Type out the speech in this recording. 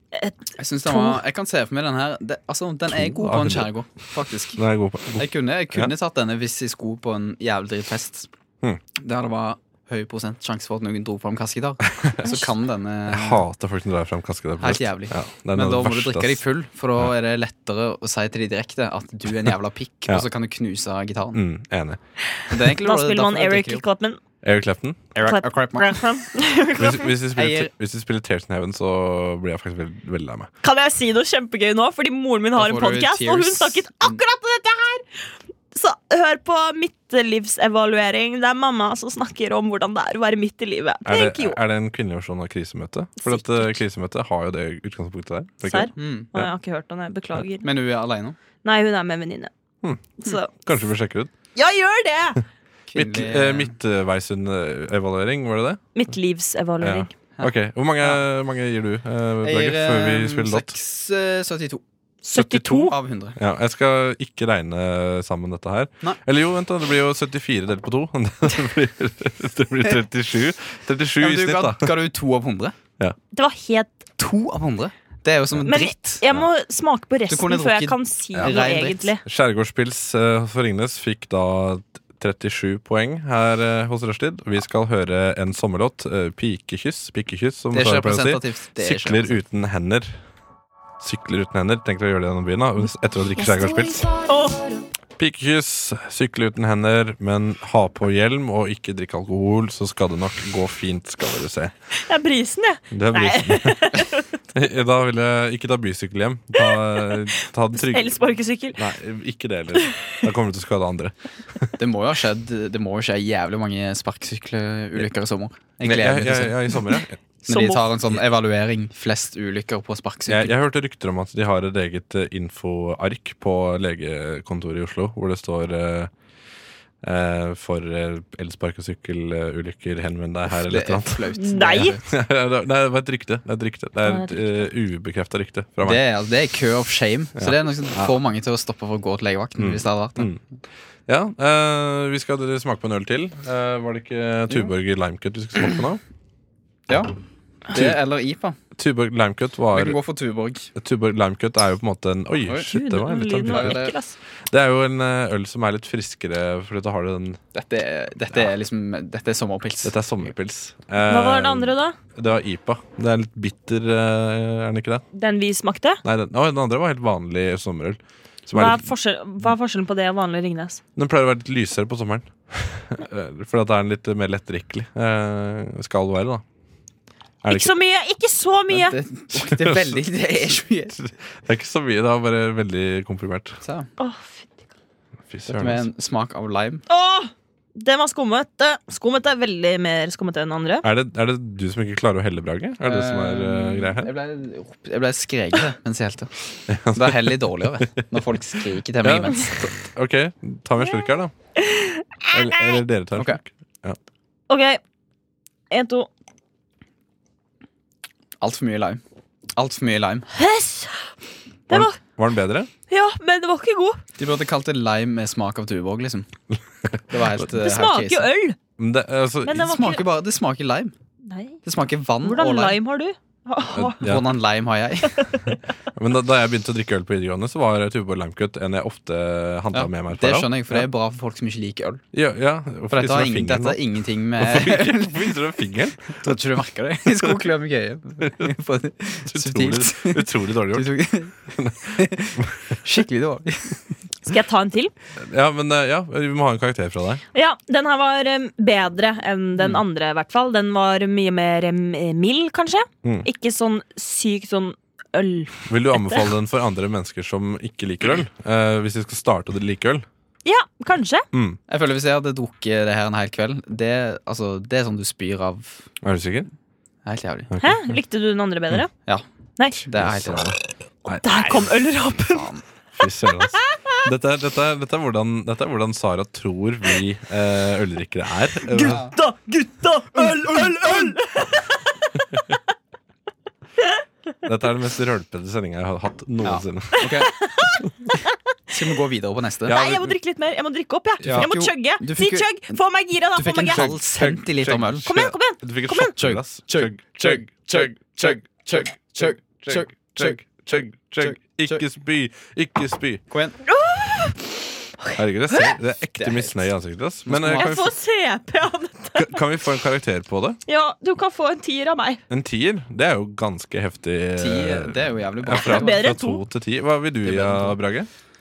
Jeg, synes den var, jeg kan se for meg den her. Det, altså, den er god på av en hundre. skjærgård, faktisk. Den er god på. god. Jeg kunne, jeg kunne tatt denne hvis jeg skulle på en jævlig dritfest. Hmm. Der det var høy prosent sjanse for at noen dro fram kassegitar. Så kan denne Jeg hater folk som drar fram kaske der. på Helt fest. jævlig. Ja, det er noe Men av da det må du verste, drikke deg ass. full, for da er det lettere å si til de direkte at du er en jævla pikk, Ja. og så kan du knuse gitaren. Mm, enig. Det er egentlig Da bare spiller man derfor jeg Eric drikker det opp. Clapman. Eric Clapton. Clap- Clapman. Hvis, hvis, vi spiller, Jeg- te- hvis vi spiller Tears in Heaven, så blir jeg faktisk veldig, veldig lei meg. Kan jeg si noe kjempegøy nå? Fordi moren min har Da en får du podkast, og hun tears. snakket akkurat om dette her! Så hør på midtlivsevaluering. Det er mamma som snakker om hvordan det er å være midt i livet. Er Thank det, you. er det en kvinnelig versjon av krisemøte? For at eh, krisemøte har jo det utgangspunktet der. er det ikke? Serr? Mm. Å, Jeg har ikke hørt om det. Beklager. Men hun er aleine. Nei, hun er med en venninne. Hmm. Så Kanskje vi bør sjekke ut. ja, gjør det! Midt, eh, Midtveisund-evaluering, var det det? Midtlivsevaluering. Ok, Hvor mange, mange gir du, eh, Børge, før vi eh, spiller låt? 672 72? eh, av 100. Ja, jeg skal ikke regne sammen dette her. Nei. Eller jo, vent da, det blir jo 74 delt på to. Det blir, det blir 37 37 i Ja, men du snitt, ga, da. ga du to av 100? Det var helt To av 100? Det er jo som en Men- dritt. Jeg må smake på kunne resten før jeg drukket kan si Ja. noe, rein dritt. egentlig. Skjærgårdspils eh, for Ringnes fikk da 37 poeng her eh, hos Rushtid. Vi skal høre en sommerlåt. eh, Pikekyss, pikekyss, som Det er Sara ikke pleier å si. representativt. Det er ikke Sykler uten hender. Sykler uten hender. Tenk dere å gjøre det gjennom byen da etter å drikke skjærgårdspils. Pikekyss, sykle uten hender, men ha på hjelm og ikke drikke alkohol, så skal det nok gå fint, skal dere se. Det er brisen, jeg. Det blir Da vil jeg ikke ta bysykkel hjem. Ta, ta den trygge Eller sparkesykkel. Nei, ikke det heller. Da kommer du til å skade andre. Det må jo ha skjedd Det må jo skje jævlig mange sparkesykkelulykker i sommer. Jeg Jeg, gleder jeg, meg til å jeg, se. I sommer, ja. Når de Sommer. tar en sånn evaluering. Flest ulykker på Jeg, sparkesykkel. jeg hørte rykter om at de har et eget eh, infoark på legekontoret i Oslo, hvor det står eh, eh, for eh, elspark- og sykkelulykker, henvend deg her, eller Det et er eller annet. flaut. Nei! Nei, det var et rykte. Det er et, rykte. Det er et uh, ubekrefta rykte fra Det meg. er, altså, det er kø of shame. Så det er noe som får mange til å stoppe for å gå til legevakten. Mm. Hvis det hadde vært det. Ja, eh, Vi skal smake på en øl til. Eh, var det ikke Tuborg Limecut vi skulle smake på nå? Ja. Det eller IPA. Tuborg Limecut Vi var kan gå for Tuborg. Tuborg Limecut er jo på en måte en Oi, Oi. shit, det var litt av Lyden var en- det- ekkel, ass. Det er jo en eh, øl som er litt friskere, fordi da har du den Dette er, dette er liksom Dette er sommerpils. Dette er sommerpils. Eh, Hva var den andre, da? Det var IPA. Det er litt bitter, eh, er den ikke det? Den vi smakte? Nei, den, å, den andre var helt vanlig sommerøl. Som Hva er er, litt, forskjell, hva er forskjellen på det og vanlig Ringnes? den pleier å være litt lysere på sommeren. For at det er en litt mer lettdrikkelig. Eh, skal det være, da. Er det, Ikke så mye! Ikke så mye! Det, det er veldig Det er så mye. det er ikke så mye, det er bare veldig komprimert. Så, Åh, fy- Fy dette søren. med en altså. smak av lime. Åh, den var skummete. Skummete er veldig mer skummete enn andre. Er det, er det du som ikke klarer å helle, Brage? Er det det som er uh, Eh, greia her? Jeg ble, rop- jeg ble skreket mens jeg helte. Det er heller dårligere når folk skriker til meg Ja. imens. Ok, ta med en slurk her, da. Eller, eller dere tar en Ok. slurk. OK. En, to Altfor mye lime. Altfor mye lime. Høss! Var Det den, var var den bedre? Ja, men det var ikke god. De burde kalt det lime med smak av Tuborg, liksom. Det var helt, eh, Det smaker jo øl. Men det, altså, Men den Det var ikke smaker, bare, det smaker lime. Nei. Det smaker vann Hvordan og lime. lime har du? Åh, ja. Hvordan lime har jeg? Men da, da jeg begynte å drikke øl på videregående, så var Tuborg Limecut en jeg ofte handla Ja, med meg. det skjønner jeg, for det er bra for folk som ikke liker øl. ja, ja, For dette har, ingen, ingen, dette har ingenting med Hvorfor hvorfor viser du fingeren? Jeg tror ikke du merka det. Jeg skulle klø meg i øyet. For- Utrolig, Subtilt. utrolig dårlig Du gjort. tok- Skikkelig dårlig. Skal jeg ta en til? Ja, men eh, ja, vi må ha en karakter fra deg. Ja, den her var em, bedre enn den andre, i hvert fall. Den var mye mer em, mild, kanskje. Mm. Ikke sånn sykt sånn øl. Vil du anbefale den for andre mennesker som ikke liker øl? Eh, hvis de skal starte å like øl? Ja, kanskje. Mm. Jeg føler Hvis jeg hadde drukket det her en hel kveld Det, altså, det er sånn du spyr av Er du sikker? Helt jævlig. Hæ? Likte du den andre bedre? Ja, Nei. det er helt jævlig. Der kom ølrapen! Fy søren, altså. Dette, er- dette, er- dette, er hvordan- dette er hvordan Sara tror vi eh, øldrikkere er. Eh, Gutta! Gutta! Øl, øl, øl! Dette er den mest rølpete sendinga jeg har hatt noensinne. Ok. Skal vi gå videre på neste? Ja, Nei, jeg må drikke litt mer. Jeg må drikke opp, jeg. Ja. Jeg må Du fikk chugge. jo- du Si fikk jo- chugg! Få meg gira, da. Du Få fikk en meg gira. halv centiliter med øl. Kom igjen, kom igjen! Du fikk et Kom igjen. shotglass. Chug, chug, chug, chug, chug, chug, chug, chug, chug, chug. Ikke spy, ikke spy. Kom igjen. Herregud, jeg ser, det er ekte misnøye i ansiktet. ass. Men eh, kan Jeg vi, får CP av dette. få- kan vi få en karakter på det? Ja, du kan få en tier av meg. En tier? Det er jo ganske heftig. eh, Ti, det er jo jævlig ja, bra. fra, Bedre fra enn to to. til ti. Hva vil du gi, ja, Brage?